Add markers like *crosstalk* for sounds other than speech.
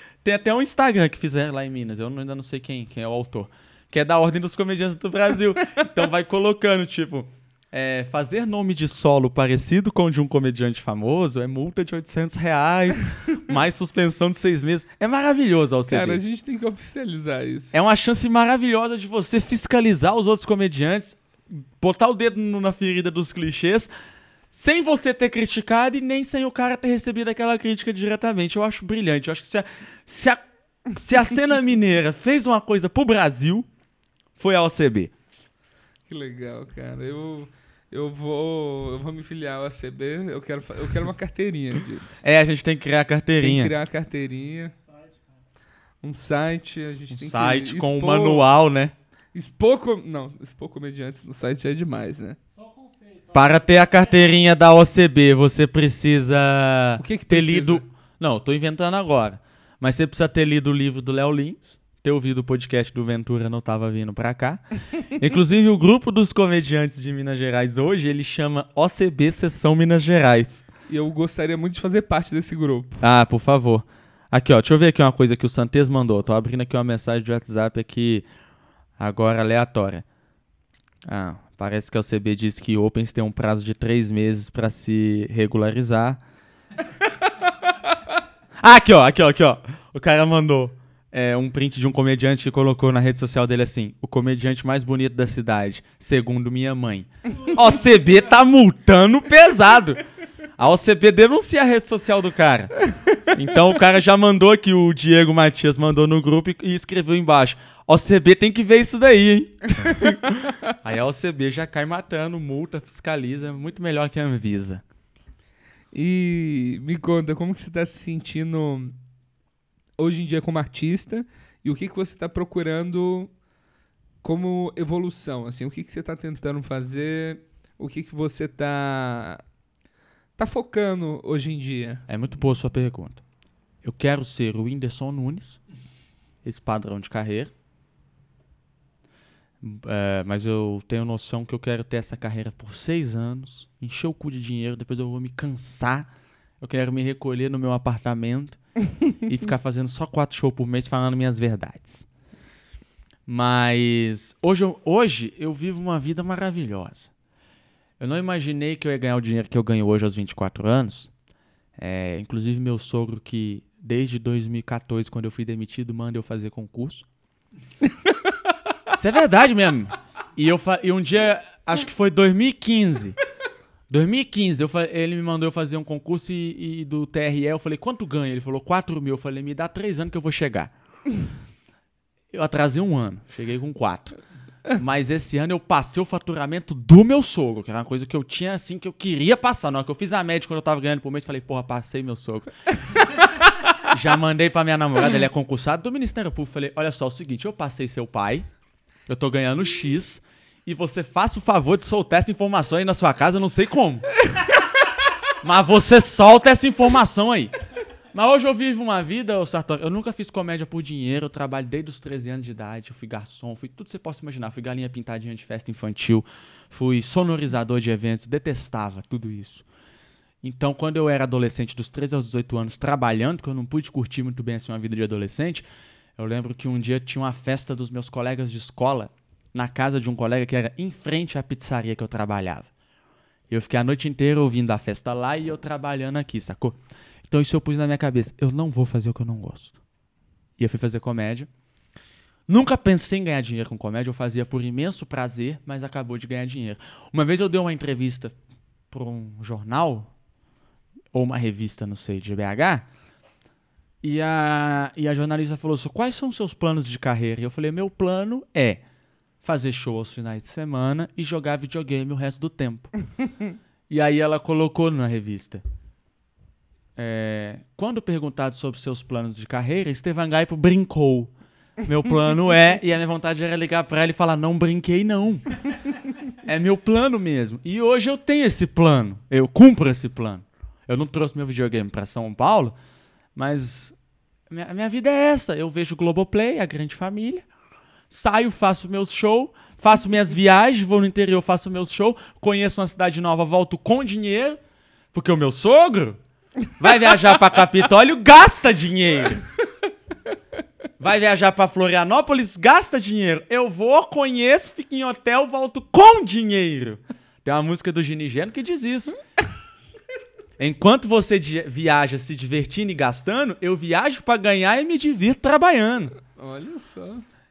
tem até um Instagram que fizeram lá em Minas. Eu ainda não sei quem, quem é o autor. Que é da Ordem dos Comediantes do Brasil. Então vai colocando, tipo, é, fazer nome de solo parecido com o de um comediante famoso é multa de 800 reais, *laughs* mais suspensão de seis meses. É maravilhoso a OCB. Cara, a gente tem que oficializar isso. É uma chance maravilhosa de você fiscalizar os outros comediantes, botar o dedo na ferida dos clichês, sem você ter criticado e nem sem o cara ter recebido aquela crítica diretamente. Eu acho brilhante. Eu acho que se a, se a, se a cena mineira fez uma coisa pro Brasil, foi a OCB. Que legal, cara. Eu, eu, vou, eu vou me filiar ao ACB. Eu quero, eu quero uma carteirinha disso. É, a gente tem que criar a Tem carteirinha. que criar uma carteirinha. Um site, a gente Um tem site que com o expor- manual, né? Expor, com- não, expor comediantes no site é demais, né? Só o conceito. ó. Para ter a carteirinha da OCB, você precisa O que que ter precisa? lido. Não, tô inventando agora. Mas você precisa ter lido o livro do Léo Lins, ter ouvido o podcast do Ventura Não Tava Vindo Pra Cá. *laughs* Inclusive, o grupo dos comediantes de Minas Gerais hoje, ele chama OCB Sessão Minas Gerais. E eu gostaria muito de fazer parte desse grupo. Ah, por favor. Aqui, ó, deixa eu ver aqui uma coisa que o Santes mandou. Tô abrindo aqui uma mensagem de WhatsApp aqui, agora aleatória. Ah, parece que a OCB diz que Opens tem um prazo de três meses pra se regularizar. *laughs* ah, aqui, ó, aqui, ó, aqui, ó. O cara mandou é, um print de um comediante que colocou na rede social dele assim: o comediante mais bonito da cidade, segundo minha mãe. *laughs* OCB tá multando pesado. A OCB denuncia a rede social do cara. Então o cara já mandou aqui, o Diego Matias mandou no grupo e, e escreveu embaixo. OCB tem que ver isso daí, hein? *laughs* Aí a OCB já cai matando, multa, fiscaliza, muito melhor que a Anvisa. E me conta, como que você tá se sentindo hoje em dia como artista e o que, que você tá procurando como evolução, assim, o que, que você tá tentando fazer, o que, que você tá, tá focando hoje em dia? É muito boa a sua pergunta. Eu quero ser o Whindersson Nunes, esse padrão de carreira. É, mas eu tenho noção que eu quero ter essa carreira por seis anos, encher o cu de dinheiro, depois eu vou me cansar. Eu quero me recolher no meu apartamento *laughs* e ficar fazendo só quatro shows por mês falando minhas verdades. Mas hoje eu, hoje eu vivo uma vida maravilhosa. Eu não imaginei que eu ia ganhar o dinheiro que eu ganho hoje aos 24 anos. É, inclusive, meu sogro, que desde 2014, quando eu fui demitido, manda eu fazer concurso. *laughs* Isso é verdade mesmo. E, eu e um dia, acho que foi 2015. 2015, eu ele me mandou eu fazer um concurso e, e do TRE. Eu falei, quanto ganha? Ele falou, 4 mil. Eu falei, me dá 3 anos que eu vou chegar. Eu atrasei um ano, cheguei com 4. Mas esse ano eu passei o faturamento do meu sogro, que era uma coisa que eu tinha assim, que eu queria passar. Na hora que eu fiz a média quando eu tava ganhando por mês, falei, porra, passei meu sogro. *laughs* Já mandei pra minha namorada, ele é concursado do Ministério Público. Falei, olha só, é o seguinte, eu passei seu pai, eu tô ganhando X, e você faça o favor de soltar essa informação aí na sua casa, eu não sei como. *laughs* Mas você solta essa informação aí. Mas hoje eu vivo uma vida, ô Sartori, eu nunca fiz comédia por dinheiro, eu trabalho desde os 13 anos de idade, eu fui garçom, fui tudo que você possa imaginar, fui galinha pintadinha de festa infantil, fui sonorizador de eventos, detestava tudo isso. Então, quando eu era adolescente, dos 13 aos 18 anos, trabalhando, que eu não pude curtir muito bem assim uma vida de adolescente, eu lembro que um dia tinha uma festa dos meus colegas de escola na casa de um colega que era em frente à pizzaria que eu trabalhava. Eu fiquei a noite inteira ouvindo a festa lá e eu trabalhando aqui, sacou? Então isso eu pus na minha cabeça. Eu não vou fazer o que eu não gosto. E eu fui fazer comédia. Nunca pensei em ganhar dinheiro com comédia, eu fazia por imenso prazer, mas acabou de ganhar dinheiro. Uma vez eu dei uma entrevista para um jornal, ou uma revista, não sei, de BH, e a, e a jornalista falou assim: quais são seus planos de carreira? E eu falei: meu plano é fazer show aos finais de semana e jogar videogame o resto do tempo. *laughs* e aí ela colocou na revista. É, quando perguntado sobre seus planos de carreira, Estevan Gaipo brincou. Meu plano *laughs* é, e a minha vontade era ligar pra ela e falar: não brinquei, não. *laughs* É meu plano mesmo. E hoje eu tenho esse plano. Eu cumpro esse plano. Eu não trouxe meu videogame pra São Paulo, mas minha, minha vida é essa. Eu vejo Globoplay, a grande família. Saio, faço meus shows, faço minhas viagens, vou no interior, faço meus shows, conheço uma cidade nova, volto com dinheiro, porque o meu sogro vai viajar pra Capitólio, gasta dinheiro. Vai viajar pra Florianópolis, gasta dinheiro. Eu vou, conheço, fico em hotel, volto com dinheiro. Tem uma música do Gini Geno que diz isso. Enquanto você viaja se divertindo e gastando, eu viajo pra ganhar e me divirto trabalhando. Olha só.